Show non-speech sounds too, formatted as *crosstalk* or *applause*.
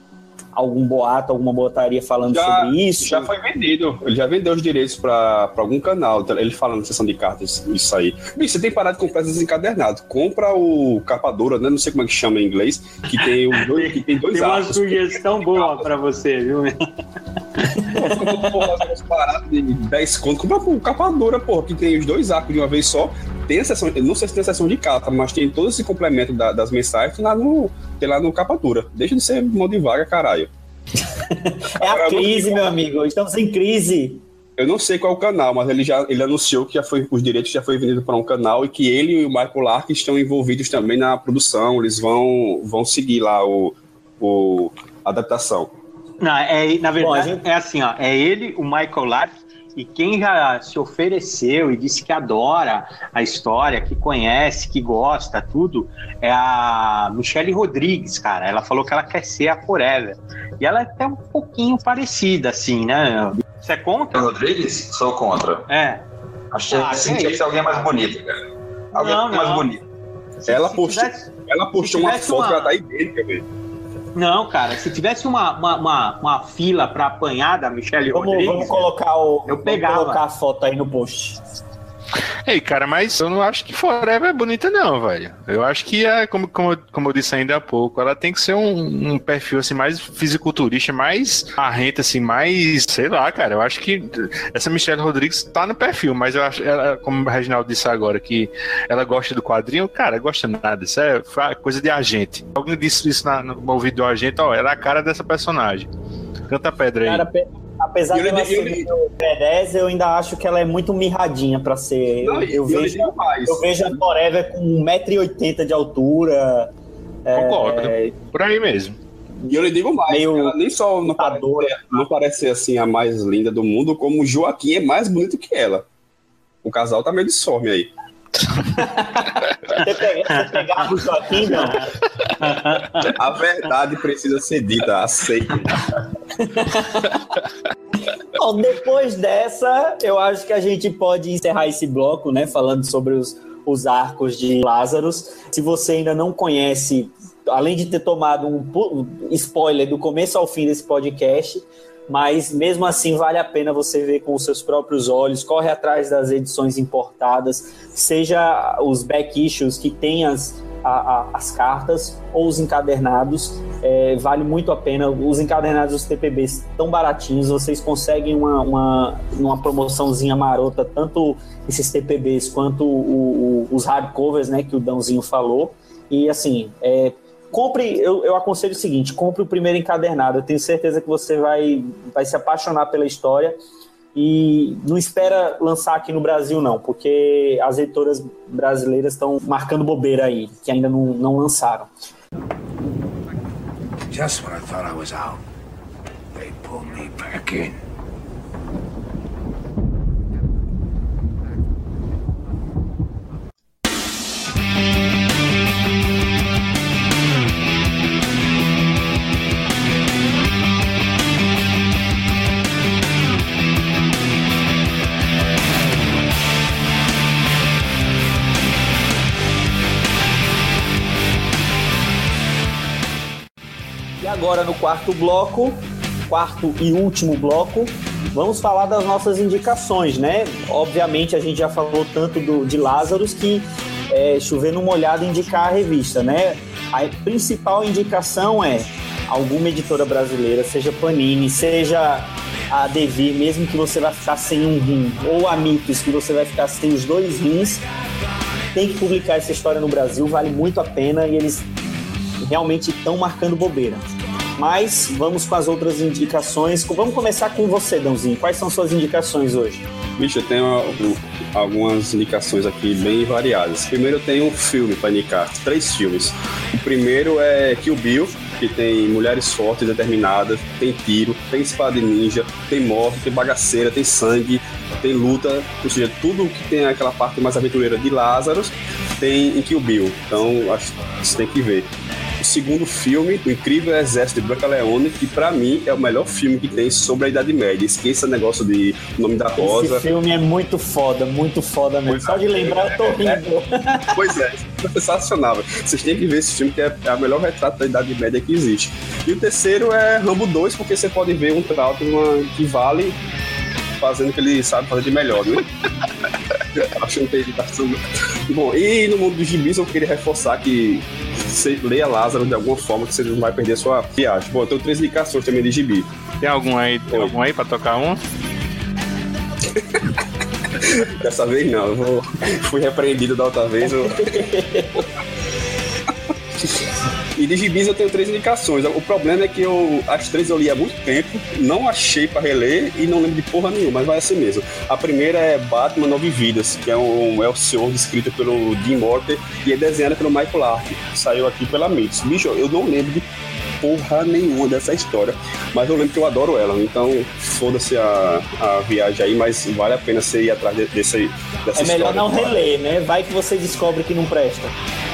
algum boato, alguma botaria falando Já- sobre isso? Já foi vendido. Ele já vendeu os direitos pra pra algum canal. Ele fala na sessão de cartas isso aí. Bicho, você tem que parar de comprar esses encadernados. Compra o capa dura, né? Não sei como é que chama em inglês. Que tem, os dois, que tem dois Tem uma arcos. sugestão boa pra você, viu? Paradas de 10 conto. Compra o capa dura, porra, que tem os dois arcos de uma vez só. Tem a sessão, não sei se tem a sessão de capa, mas tem todo esse complemento da- das mensagens lá no, tem lá no capa dura. Deixa de ser mão de vaga, caralho. É a crise, meu amigo. Estamos em crise. Eu não sei qual é o canal, mas ele já ele anunciou que já foi, os direitos já foi vendido para um canal e que ele e o Michael Lark estão envolvidos também na produção. Eles vão, vão seguir lá o, o a adaptação. Não, é, na Bom, verdade, gente- é assim, ó. É ele, o Michael Lark E quem já se ofereceu e disse que adora a história, que conhece, que gosta, tudo, é a Michelle Rodrigues, cara. Ela falou que ela quer ser a Forever. E ela é até um pouquinho parecida, assim, né? Você é contra? Rodrigues? Sou contra. É. Achei Ah, que que tinha é que ser alguém mais bonito, cara. Alguém Não, mais não. bonito. Ela se postou, tivesse- ela postou uma foto uma- que ela tá idêntica, velho. Não, cara, se tivesse uma, uma, uma, uma fila pra apanhar da Michelle Vamos, Rodrigues. vamos colocar o. Eu pegava. Vamos colocar a foto aí no post. Ei, cara, mas eu não acho que Forever é bonita, não, velho. Eu acho que, é, como, como, como eu disse ainda há pouco, ela tem que ser um, um perfil assim, mais fisiculturista, mais arrenta, assim, mais. Sei lá, cara. Eu acho que essa Michelle Rodrigues tá no perfil, mas eu acho, ela, como o Reginaldo disse agora, que ela gosta do quadrinho, cara, gosta nada. Isso é coisa de agente. Alguém disse isso na, no ouvido do agente, ó, ela é a cara dessa personagem. Canta pedra aí. Cara, pe- apesar Eu de ela ser meio B10, eu ainda acho que ela é muito mirradinha pra ser. Não, eu, eu vejo, mais. eu vejo a Forever com 1,80m de altura. Concordo. é, Por aí mesmo. E eu lhe digo mais, Meio ela nem só não parece, não parece ser assim a mais linda do mundo, como o Joaquim é mais bonito que ela. O casal tá meio disforme aí. Você, pega, você *laughs* pegava o Joaquim, não? A verdade precisa ser dita, aceite. Bom, depois dessa, eu acho que a gente pode encerrar esse bloco, né? Falando sobre os, os arcos de Lázaros. Se você ainda não conhece, além de ter tomado um spoiler do começo ao fim desse podcast, mas mesmo assim vale a pena você ver com os seus próprios olhos, corre atrás das edições importadas, seja os back issues que tem as, a- a- as cartas ou os encadernados, é, vale muito a pena. Os encadernados dos TPBs tão baratinhos, vocês conseguem uma, uma, uma promoçãozinha marota, tanto esses TPBs quanto o- o- os hardcovers, né, que o Dãozinho falou. E assim, é, compre, eu, eu aconselho o seguinte: compre o primeiro encadernado. Eu tenho certeza que você vai, vai se apaixonar pela história. E não espera lançar aqui no Brasil, não, porque as editoras brasileiras estão marcando bobeira aí, que ainda não, não lançaram. Just when I thought I was out, they pulled me back in. E agora no quarto bloco, quarto e último bloco, vamos falar das nossas indicações, né? Obviamente a gente já falou tanto do, de Lázaros que é, chover numa olhada indicar a revista, né? A principal indicação é alguma editora brasileira, seja Panini, seja a Devir, mesmo que você vai ficar sem um rim, ou a Mitos, que você vai ficar sem os dois rins, tem que publicar essa história no Brasil, vale muito a pena e eles realmente estão marcando bobeira. Mas vamos com as outras indicações. Vamos começar com você, Dãozinho. Quais são suas indicações hoje? Bicho, eu tenho algumas indicações aqui bem variadas. Primeiro eu tenho um filme para indicar, três filmes. O primeiro é Kill Bill, que tem mulheres fortes, determinadas, tem tiro, tem espada de ninja, tem morte, tem bagaceira, tem sangue, tem luta, ou seja, tudo que tem aquela parte mais aventureira de Lazarus tem em Kill Bill. Então, acho que você tem que ver. O segundo filme, O Incrível Exército de Branca Leone, que pra mim é o melhor filme que tem sobre a Idade Média. Esqueça o negócio de Nome da Rosa. Esse filme é muito foda, muito foda mesmo. Só de lembrar eu tô rindo. Pois é, é sensacional. Vocês têm que ver esse filme, que é a melhor retrato da Idade Média que existe. E o terceiro é Rambo 2, porque você pode ver um Trautmann que vale fazendo o que ele sabe fazer de melhor, né? *laughs* Acho que não tem. Bom, e no mundo dos gibis eu queria reforçar que você leia Lázaro de alguma forma que você não vai perder sua viagem. Bom, eu tenho três indicações também de gibi. Tem algum aí, tem algum aí pra tocar um? *laughs* Dessa vez não, eu vou... fui repreendido da outra vez. Eu... *laughs* E de gibis eu tenho três indicações. O problema é que eu as três eu li há muito tempo, não achei pra reler e não lembro de porra nenhuma, mas vai assim mesmo. A primeira é Batman Nove Vidas, que é um Elseworld escrito pelo Jim Morter e é desenhada pelo Michael que saiu aqui pela Mitos. Bicho, eu não lembro de porra nenhuma dessa história. Mas eu lembro que eu adoro ela, então foda-se a, a viagem aí, mas vale a pena você ir atrás de, desse, dessa É melhor história. não reler, né? Vai que você descobre que não presta.